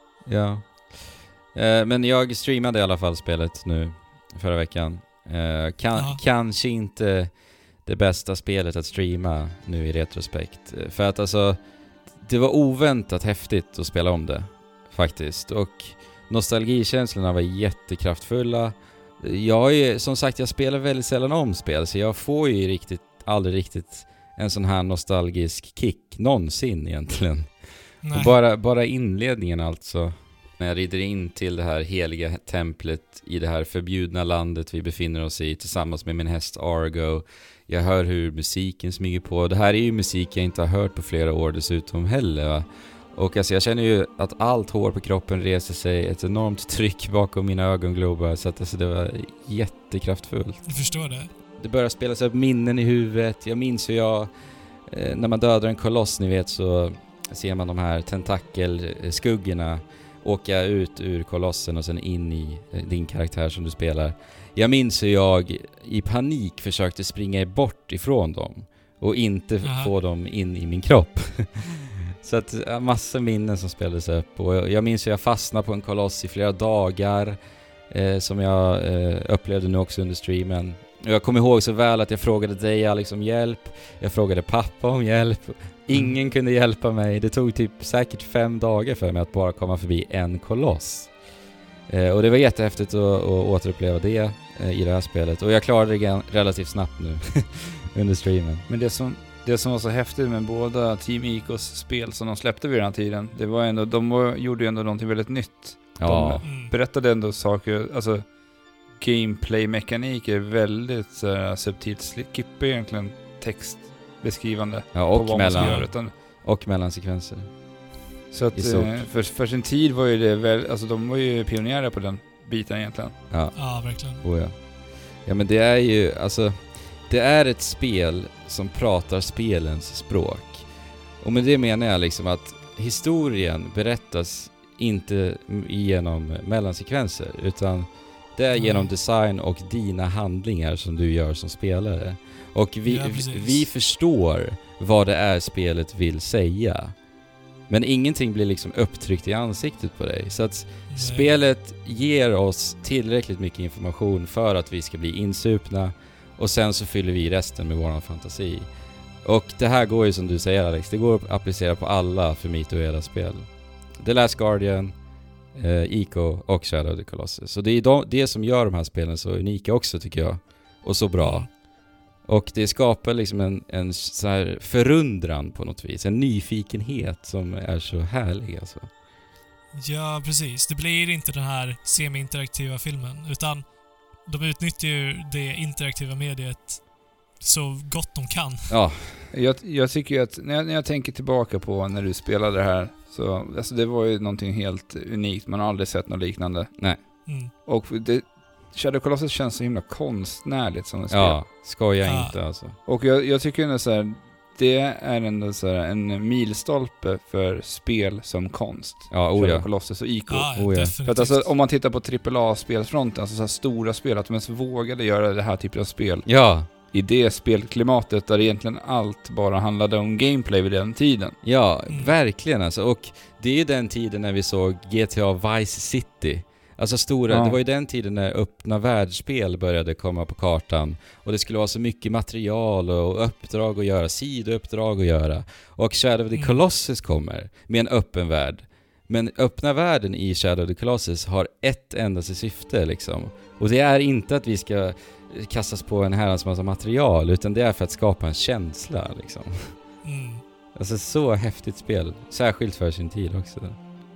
Ja. Eh, men jag streamade i alla fall spelet nu förra veckan. Eh, kan. Kanske inte det bästa spelet att streama nu i retrospekt. För att alltså, det var oväntat häftigt att spela om det. Faktiskt. Och nostalgikänslorna var jättekraftfulla. Jag är, som sagt, jag spelar väldigt sällan om spel, så jag får ju riktigt, aldrig riktigt en sån här nostalgisk kick någonsin egentligen. Nej. Och bara, bara inledningen alltså. När jag rider in till det här heliga templet i det här förbjudna landet vi befinner oss i tillsammans med min häst Argo. Jag hör hur musiken smyger på. Det här är ju musik jag inte har hört på flera år dessutom heller va. Och alltså jag känner ju att allt hår på kroppen reser sig, ett enormt tryck bakom mina ögonglobar så att alltså det var jättekraftfullt. Jag förstår det. Det börjar spelas upp minnen i huvudet. Jag minns hur jag, eh, när man dödar en koloss ni vet så ser man de här tentakelskuggorna åka ut ur kolossen och sen in i eh, din karaktär som du spelar. Jag minns hur jag i panik försökte springa bort ifrån dem och inte Aha. få dem in i min kropp. Så att, massa minnen som spelades upp och jag jag minns hur jag fastnade på en koloss i flera dagar eh, som jag eh, upplevde nu också under streamen. Och jag kommer ihåg så väl att jag frågade dig Alex om hjälp, jag frågade pappa om hjälp, ingen kunde hjälpa mig. Det tog typ säkert fem dagar för mig att bara komma förbi en koloss. Eh, och det var jättehäftigt att, att återuppleva det eh, i det här spelet och jag klarade det relativt snabbt nu under streamen. Men det som, det som var så häftigt med båda Team Icos spel som de släppte vid den här tiden, det var ändå, de var, gjorde ju ändå någonting väldigt nytt. Ja, Mm. Berättade ändå saker, alltså gameplay-mekanik är väldigt så här, subtilt, skippar egentligen textbeskrivande ja på och, vad man ska mellan, och mellansekvenser. Så att eh, för, för sin tid var ju det väl, alltså de var ju pionjärer på den biten egentligen. Ja. Ja, verkligen. Oh ja. ja men det är ju, alltså, det är ett spel som pratar spelens språk. Och med det menar jag liksom att historien berättas inte genom mellansekvenser, utan det är Nej. genom design och dina handlingar som du gör som spelare. Och vi, Ja, vi förstår vad det är spelet vill säga. Men ingenting blir liksom upptryckt i ansiktet på dig. Så att Nej. Spelet ger oss tillräckligt mycket information för att vi ska bli insupna och sen så fyller vi resten med våran fantasi. Och det här går ju som du säger Alex, det går att applicera på alla Fumito Ueda-spel. The Last Guardian, eh, Ico och Shadow of the Colossus. Så det är de, det som gör de här spelen så unika också tycker jag. Och så bra. Och det skapar liksom en, en så här förundran på något vis. En nyfikenhet som är så härlig alltså. Ja, precis. Det blir inte den här semi-interaktiva filmen, utan de utnyttjar ju det interaktiva mediet så gott de kan. Ja, Jag, jag tycker ju att, när jag, när jag tänker tillbaka på när du spelade det här, så alltså det var ju någonting helt unikt. Man har aldrig sett något liknande. Mm. Och det, Shadow Colossus känns så himla konstnärligt som ett spel. ja, skoja Ja. inte alltså. Och jag, jag tycker ändå så här, det är ändå så här en milstolpe för spel som konst. Ja, oh Shadow ja. Colossus och Ico. Ja, Oh ja. För att alltså, om man tittar på AAA-spelfronten, alltså så här stora spel, att de ens vågade göra det här typen av spel Ja, i det spelklimatet där egentligen allt bara handlade om gameplay vid den tiden. ja, Mm. verkligen alltså. Och det är ju den tiden när vi såg GTA Vice City. Alltså stora, Ja. det var ju den tiden när öppna världsspel började komma på kartan. Och det skulle vara så mycket material och uppdrag att göra, sidouppdrag att göra. Och Shadow of the Mm. Colossus kommer med en öppen värld. Men öppna världen i Shadow of the Colossus har ett endaste syfte liksom. Och det är inte att vi ska kastas på en herrans massa material, utan det är för att skapa en känsla liksom. Mm. Alltså så häftigt spel. Särskilt för sin tid också.